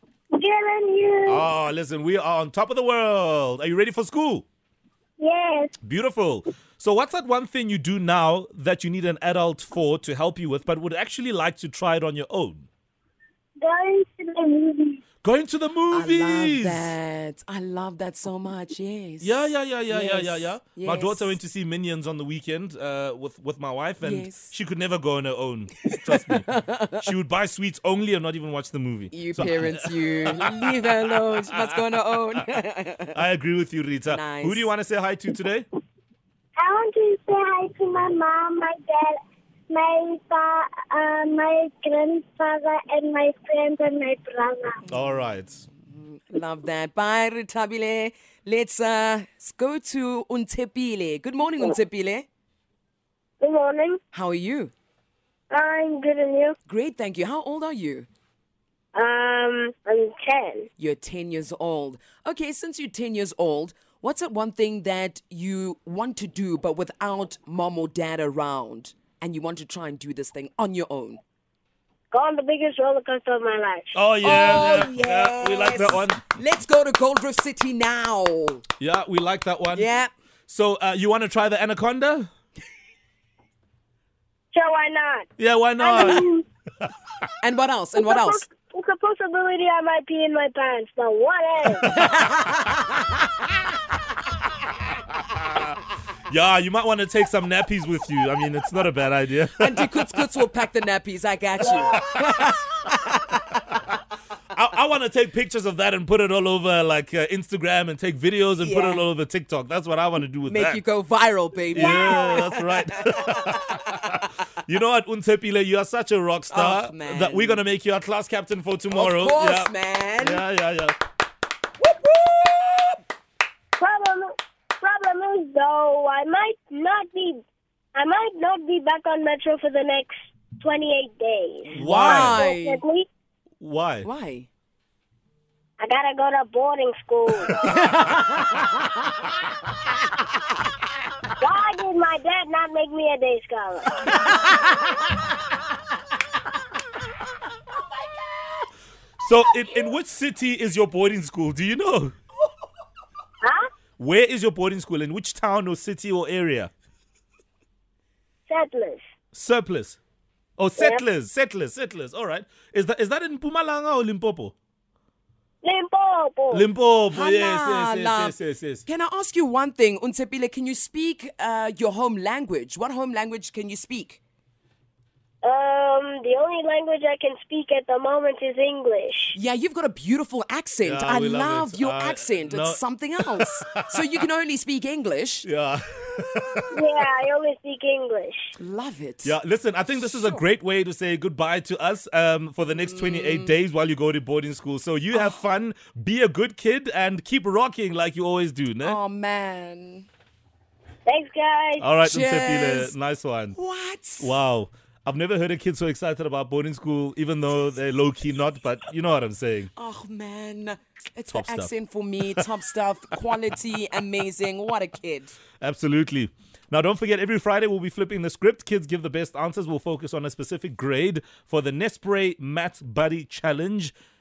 Good on you. Uh. Oh, listen, we are on top of the world. Are you ready for school? Yes. Beautiful. So, what's that one thing you do now that you need an adult for to help you with, but would actually like to try it on your own? Going to the movies. Going to the movies. I love that. I love that so much. Yes. Yeah, yeah, yeah, yeah, yeah, yeah, yeah. Yes, My yes. daughter went to see Minions on the weekend uh, with with my wife, and Yes. she could never go on her own. Trust me, she would buy sweets only and not even watch the movie. You So I- parents, you leave her alone. She must go on her own. I, agree with you, Rita. Nice. Who do you want to say hi to today? I want to say hi to my mom, my dad, my fa- uh, my grandfather, and my friends and my brother. All right. Love that. Bye, Ritabile. Let's uh, s- go to Untepile. Good morning, Untepile. Good morning. How are you? I'm good and you? Great, thank you. How old are you? Um, I'm 10. You're 10 years old. Okay, since you're 10 years old, what's that one thing that you want to do but without mom or dad around? And you want to try and do this thing on your own? Go on the biggest roller coaster of my life. Oh yeah, Oh, yeah, yeah. We like yes. that one. Let's go to Gold Reef City now. Yeah, we like that one. Yeah. So uh, you want to try the anaconda? So why not? Yeah, why not? And what else? And what else? It's a possibility I might be in my pants, but whatever. yeah, you might want to take some nappies with you. I mean, it's not a bad idea. And Kuts Kuts will pack the nappies. I got you. I, I want to take pictures of that and put it all over like uh, Instagram and take videos and put Yeah. it all over TikTok. That's what I want to do with Make that. you go viral, baby. yeah, that's right. you know what, Untepile, you are such a rock star Oh, man. that we're gonna make you our class captain for tomorrow. Of course, yeah. man. Yeah, yeah, yeah. problem, problem is though, I might not be, I might not be back on Metro for the next 28 days. Why? Why? Definitely, Why? Why? I gotta go to boarding school. Why did my dad not make me a day scholar? So, in, in which city is your boarding school? Do you know? Huh? Where is your boarding school? In which town or city or area? Settlers. Surplus. Oh, settlers, settlers, settlers. All right. Is that is that in Pumalanga or Limpopo? Oh. Limpopo. Limpopo. Yes, yes, Halala. yes, yes, yes, yes. Can I ask you one thing, Unsepile? Can you speak uh, your home language? What home language can you speak? um, the only language I can speak at the moment is English. Yeah, you've got a beautiful accent. Yeah, I we love, love it. your Uh, accent. no. It's something else. so you can only speak English. Yeah. Yeah, I only speak English. Love it. Yeah, listen, I think this is a great way to say goodbye to us um, for the next Mm. 28 days while you go to boarding school. So you have Oh. fun, be a good kid, and keep rocking like you always do, ne? Oh man. Thanks, guys. All right, Cheers. Nsepile, nice one. What? Wow. I've never heard a kid so excited about boarding school, even though they're low key not, but you know what I'm saying. Oh man. It's Top the stuff. accent for me. Top stuff. Quality. Amazing. What a kid. Absolutely. Now, don't forget, every Friday we'll be flipping the script. Kids give the best answers. We'll focus on a specific grade for the Nespray Matt Buddy Challenge.